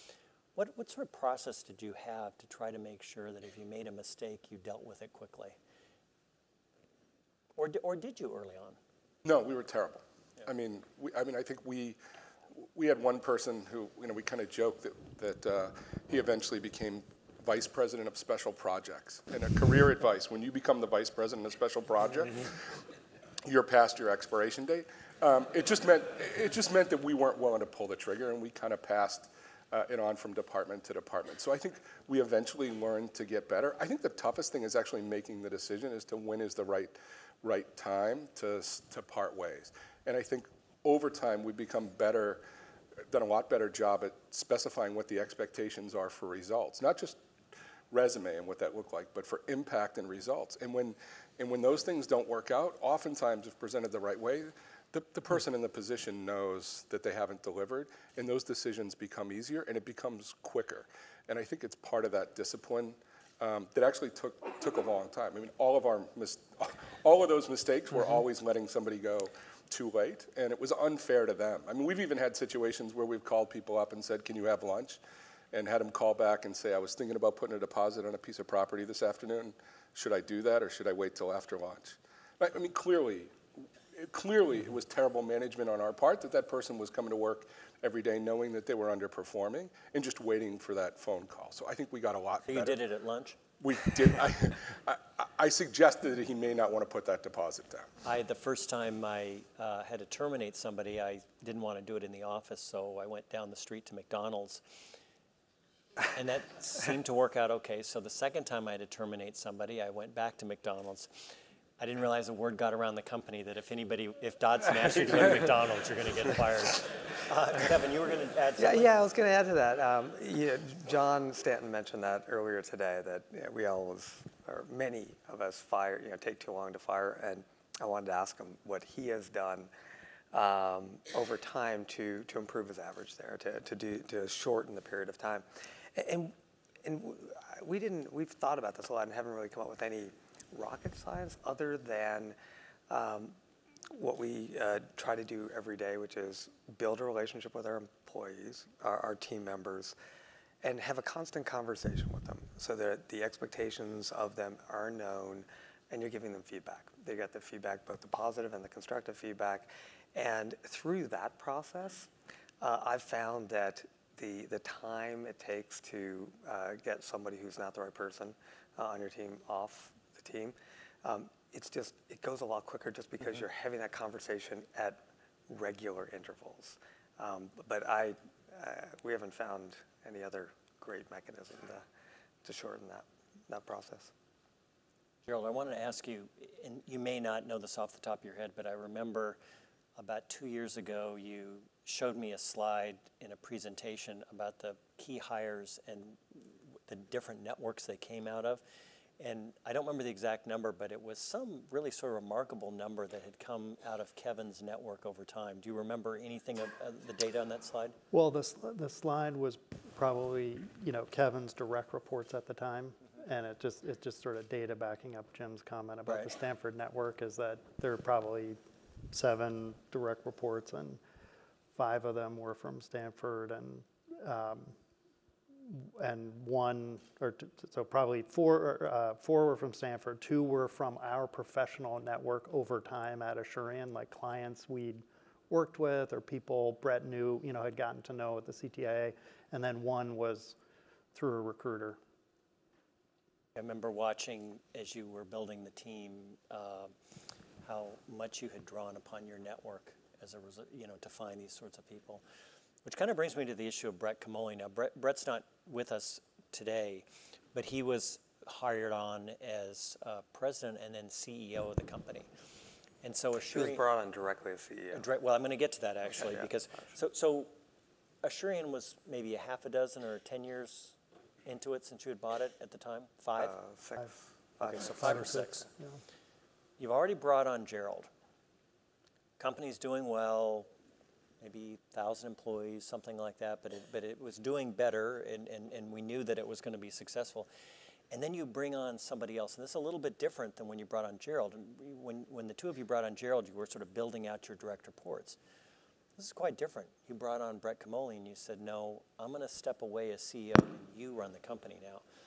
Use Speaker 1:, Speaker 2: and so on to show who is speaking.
Speaker 1: What, what sort of process did you have to try to make sure that if you made a mistake, you dealt with it quickly? Or, or did you early on?
Speaker 2: No, we were terrible. I mean, we, I mean, I think we we had one person who, you know, we kind of joked that that uh, he eventually became vice president of special projects. And a career advice: when you become the vice president of special project, you're past your expiration date. Um, it just meant it just meant that we weren't willing to pull the trigger, and we kind of passed uh, it on from department to department. So I think we eventually learned to get better. I think the toughest thing is actually making the decision as to when is the right right time to to part ways. And I think over time we've become better, done a lot better job at specifying what the expectations are for results, not just resume and what that looked like, but for impact and results. And when, and when those things don't work out, oftentimes if presented the right way, the, the person in the position knows that they haven't delivered, and those decisions become easier and it becomes quicker. And I think it's part of that discipline um, that actually took, took a long time. I mean, all of our, mis- all of those mistakes were always letting somebody go too late, and it was unfair to them. I mean, we've even had situations where we've called people up and said, can you have lunch? and had them call back and say, I was thinking about putting a deposit on a piece of property this afternoon. Should I do that or should I wait till after lunch? I I mean, clearly, clearly it was terrible management on our part that that person was coming to work every day knowing that they were underperforming and just waiting for that phone call. So I think we got a lot
Speaker 1: So you
Speaker 2: better.
Speaker 1: did it at lunch?
Speaker 2: We did. I, I, I suggested that he may not want to put that deposit down.
Speaker 1: I, the first time I uh, had to terminate somebody, I didn't want to do it in the office, so I went down the street to McDonald's. And that seemed to work out okay. So the second time I had to terminate somebody, I went back to McDonald's. I didn't realize the word got around the company that if anybody, if Dodson asked you to go to McDonald's, you're going to get fired. Uh, Kevin, you were going to add
Speaker 3: Yeah,
Speaker 1: something?
Speaker 3: yeah, I was going to add to that. Um, you know, John Stanton mentioned that earlier today that yeah, we always, or many of us, fire, you know, take too long to fire, and I wanted to ask him what he has done um, over time to to improve his average there, to to do to shorten the period of time, and and we didn't. We've thought about this a lot and haven't really come up with any rocket science other than. Um, what we uh, try to do every day, which is build a relationship with our employees, our, our team members, and have a constant conversation with them so that the expectations of them are known and you're giving them feedback. They get the feedback, both the positive and the constructive feedback. And through that process, uh, I've found that the, the time it takes to uh, get somebody who's not the right person uh, on your team off the team, um, it's just, it goes a lot quicker just because you're having that conversation at regular intervals. Um, but I, uh, we haven't found any other great mechanism to, to shorten that, that process.
Speaker 1: Gerald, I wanted to ask you, and you may not know this off the top of your head, but I remember about two years ago, you showed me a slide in a presentation about the key hires and the different networks they came out of. And I don't remember the exact number, but it was some really sort of remarkable number that had come out of Kevin's network over time. Do you remember anything of uh, the data on that slide?
Speaker 4: Well, the, sl- the slide was probably, you know, Kevin's direct reports at the time. And it just, it's just sort of data backing up Jim's comment about the Stanford network is that there are probably seven direct reports and five of them were from Stanford and, um, and one, or t- t- so probably four, uh, four were from Stanford, two were from our professional network over time at Asurion, like clients we'd worked with or people Brett knew, you know, had gotten to know at the CTIA, and then one was through a recruiter.
Speaker 1: I remember watching as you were building the team, uh, how much you had drawn upon your network as a result, you know, to find these sorts of people. Which kind of brings me to the issue of Brett Comolli. Now, Brett, Brett's not with us today, but he was hired on as uh, president and then CEO of the company. And so
Speaker 3: He was brought on directly as CEO.
Speaker 1: direct- well, I'm going to get to that actually
Speaker 3: yeah.
Speaker 1: because so so Asurion was maybe a half a dozen or ten years into it since you had bought it at the time? Five?
Speaker 3: Uh, six,
Speaker 1: Okay,
Speaker 3: five,
Speaker 1: so five or six.
Speaker 4: Yeah.
Speaker 1: You've already brought on Gerald. Company's doing well, maybe 1,000 employees, something like that, but it, but it was doing better, and, and, and we knew that it was going to be successful. And then you bring on somebody else, and this is a little bit different than when you brought on Gerald. And when, when the two of you brought on Gerald, you were sort of building out your direct reports. This is quite different. You brought on Brett Comolli, and you said, no, I'm going to step away as CEO, and you run the company now.